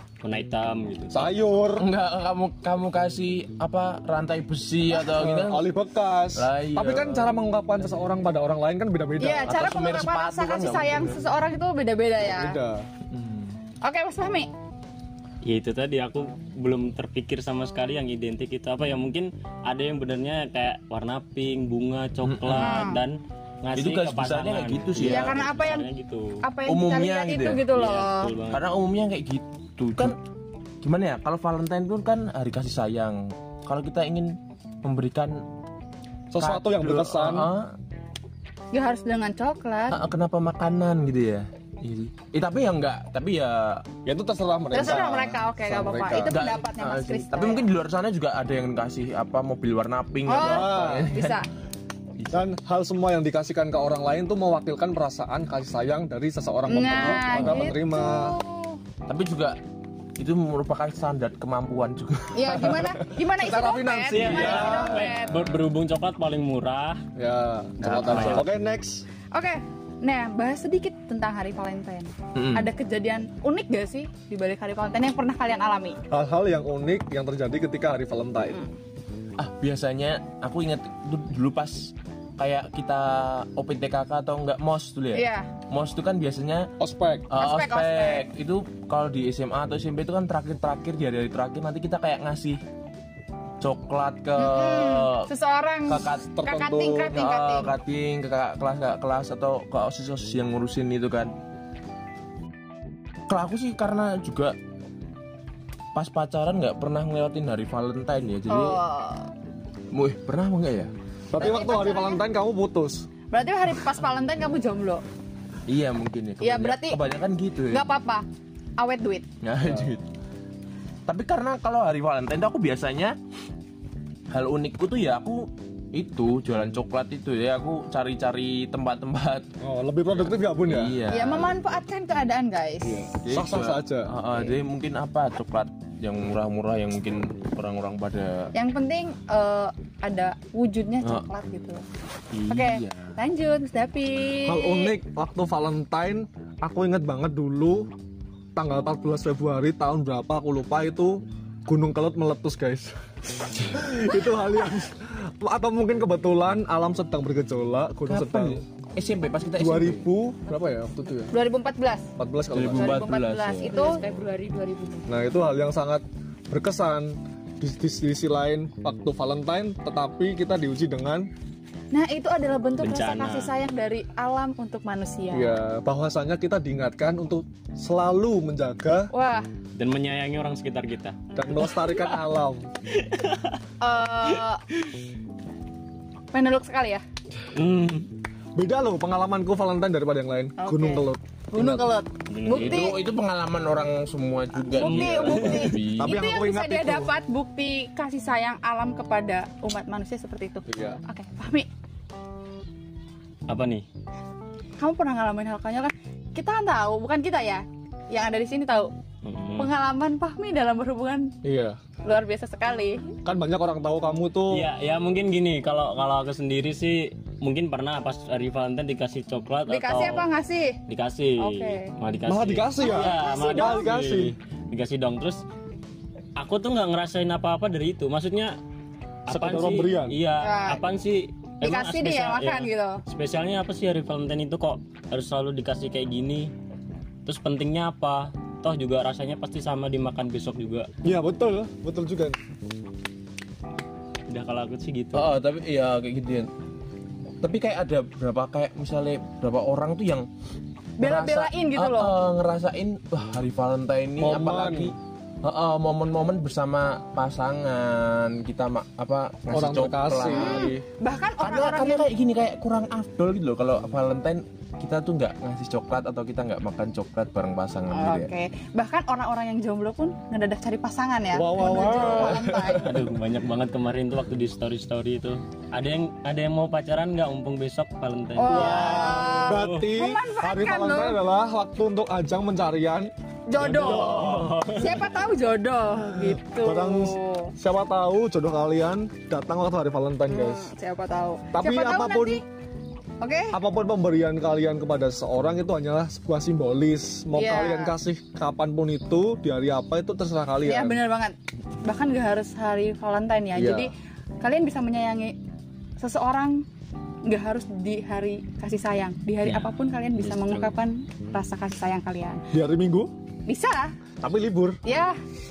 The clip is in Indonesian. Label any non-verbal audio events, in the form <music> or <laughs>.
warna hitam gitu Sayur, enggak kamu kamu kasih apa rantai besi atau gitu. oli bekas. Lah, iya. Tapi kan cara mengungkapkan seseorang pada orang lain kan beda-beda. Iya, cara sepatu rasa kan kasih sayang mungkin. seseorang itu beda-beda ya. Beda. Hmm. Oke, Mas Fahmi. ya itu tadi aku belum terpikir sama sekali yang identik itu apa ya mungkin ada yang benernya kayak warna pink bunga coklat dan ngasih Itu pasangan kayak gitu sih Iya, ya. karena apa yang gitu apa yang Umumnya kita lihat gitu itu ya? gitu loh. Iya, betul banget. Karena umumnya kayak gitu. Kan gimana ya? Kalau Valentine itu kan hari kasih sayang. Kalau kita ingin memberikan Sesuatu yang berkesan. ah, Ya harus dengan coklat. ah, kenapa makanan gitu ya? Iya. Eh, tapi ya enggak, tapi ya Ya itu terserah mereka. Terserah mereka, oke Terserah gak apa-apa. mereka. Itu enggak, pendapatnya Mas. Krista. Tapi mungkin di luar sana juga ada yang kasih apa mobil warna pink Oh, atau apa. bisa. Dan hal semua yang dikasihkan ke orang lain tuh mewakilkan perasaan kasih sayang dari seseorang pemberi Nah, kepada gitu. penerima. Tapi juga itu merupakan standar kemampuan juga. Ya gimana? Gimana isi dompet? Ya, dompet? ber- berhubung coklat paling murah Ya, coklat Nah, ya. Oke, next. Oke, nah bahas sedikit tentang Hari Valentine. Mm-mm. Ada kejadian unik gak sih di balik Hari Valentine yang pernah kalian alami? Hal-hal yang unik yang terjadi ketika hari Valentine. Ah, biasanya aku ingat du- dulu pas kayak kita OPTKK atau enggak MOS dulu ya. Iya. MOS itu kan biasanya Ospek. uh, Ospek, ospek. ospek. Itu kalau di SMA atau SMP itu kan terakhir-terakhir di hari-hari terakhir nanti kita kayak ngasih coklat ke Seseorang kakak ke kating, kating, Nah, kating. kating ke kakak kelas kakak kelas atau ke osis osis yang ngurusin itu kan kalau aku sih karena juga pas pacaran nggak pernah ngelewatin hari Valentine ya jadi Oh. Wih, pernah apa enggak ya Tapi waktu hari Valentine kamu putus. Berarti hari pas Valentine kamu jomblo. iya mungkin ya Iya, berarti- kebanyakan gitu ya Gak apa-apa. Awet duit. Nah, gitu. tapi karena kalau hari Valentine tuh aku biasanya hal unikku tuh ya aku itu jualan coklat itu ya aku cari-cari tempat-tempat Oh, lebih produktif ya bun ya? iya Ya memanfaatkan keadaan guys. Jadi Sah-sah saja. Ah, ah, jadi mungkin apa coklat yang murah-murah yang mungkin orang-orang pada Yang penting eh, ada wujudnya Ah. coklat gitu. iya. Oke, lanjut Mas Dapi. Hal unik waktu Valentine, aku inget banget dulu tanggal 14 Februari tahun berapa aku lupa itu Gunung Kelut meletus guys. <laughs> itu hal yang atau mungkin kebetulan alam sedang bergejolak, gunung sedang Kapan? ya? SMP pas kita SMP. 2000 berapa ya waktu itu ya? 2014. 14 kalau nggak salah. 2014, 2014 ya. itu Februari 2000 Nah itu hal yang sangat berkesan di, di, di sisi lain waktu Valentine, tetapi kita diuji dengan Nah, itu adalah bentuk rasa Bencana. kasih sayang dari alam untuk manusia. ya bahwasanya kita diingatkan untuk selalu menjaga Wah, dan menyayangi orang sekitar kita. dan melestarikan <laughs> alam. eh meneluk sekali ya. Hmm. Beda loh pengalamanku Valentine daripada yang lain. Oke. Gunung Kelut. Gunung Kelut. Bukti Itu itu pengalaman orang semua juga Bukti, nih. bukti. Tapi- Tapi itu yang yang aku bisa ingat dia itu. dapat bukti kasih sayang alam kepada umat manusia seperti itu. Iya. Oke, Fahmi, Apa nih? kamu pernah ngalamin hal konyol kan? Kita kan tahu, bukan kita ya. Yang ada di sini tahu. Hmm. Pengalaman Fahmi dalam berhubungan Iya. luar biasa sekali. Kan banyak orang tahu kamu tuh Ya, ya mungkin gini. Kalau kalau aku sendiri sih mungkin pernah pas hari Valentine dikasih coklat Dikasih atau apa ngasih? dikasih. Oke. Malah dikasih. Malah dikasih ya? Iya, malah dong. dikasih. Dikasih dong. Terus aku tuh nggak ngerasain apa-apa dari itu. Maksudnya Sekedar sih? pemberian. Iya, Ya. apaan sih? Emang Dikasih dia makan gitu. Spesialnya apa sih hari Valentine itu kok harus selalu dikasih kayak gini? Terus pentingnya apa? Toh juga rasanya pasti sama dimakan besok juga. Iya betul, betul juga. Udah kalau aku sih gitu. Oh, tapi iya kayak gitu ya. Tapi kayak ada berapa kayak misalnya berapa orang tuh yang Bela-belain gitu loh. Ah, ngerasain wah hari Valentine ini Momen. apalagi ah, ah, momen-momen bersama pasangan kita ma- apa ngasih Orang coklat. terkasih. Bahkan Karena, orang-orang karena yang kayak gini kayak kurang afdol gitu loh kalau Valentine kita tuh nggak ngasih coklat atau kita nggak makan coklat bareng pasangan gitu ya. Oke, bahkan orang-orang yang jomblo pun ngedadak cari pasangan ya. Wow, wow, wow. Valentine. <laughs> Aduh banyak banget kemarin tuh waktu di story story itu. Ada yang ada yang mau pacaran nggak mumpung besok Valentine? Wah, Berarti Memanfaatkan hari Valentine loh. adalah waktu untuk ajang pencarian jodoh. Siapa tahu jodoh gitu. Barang siapa tahu jodoh kalian datang waktu hari Valentine guys. Hmm, siapa tahu. Tapi siapa tahu apapun- nanti Oke. Apa pun pemberian kalian kepada seseorang itu hanyalah sebuah simbolis. Mau Iya. kalian kasih kapan pun itu di hari apa itu terserah kalian. Ya benar banget. Bahkan gak harus hari Valentine ya. Iya. Jadi kalian bisa menyayangi seseorang gak harus di hari kasih sayang. Di hari Ya, apa pun kalian bisa mengungkapkan rasa kasih sayang kalian. Di hari Minggu Bisa. tapi libur. Ya.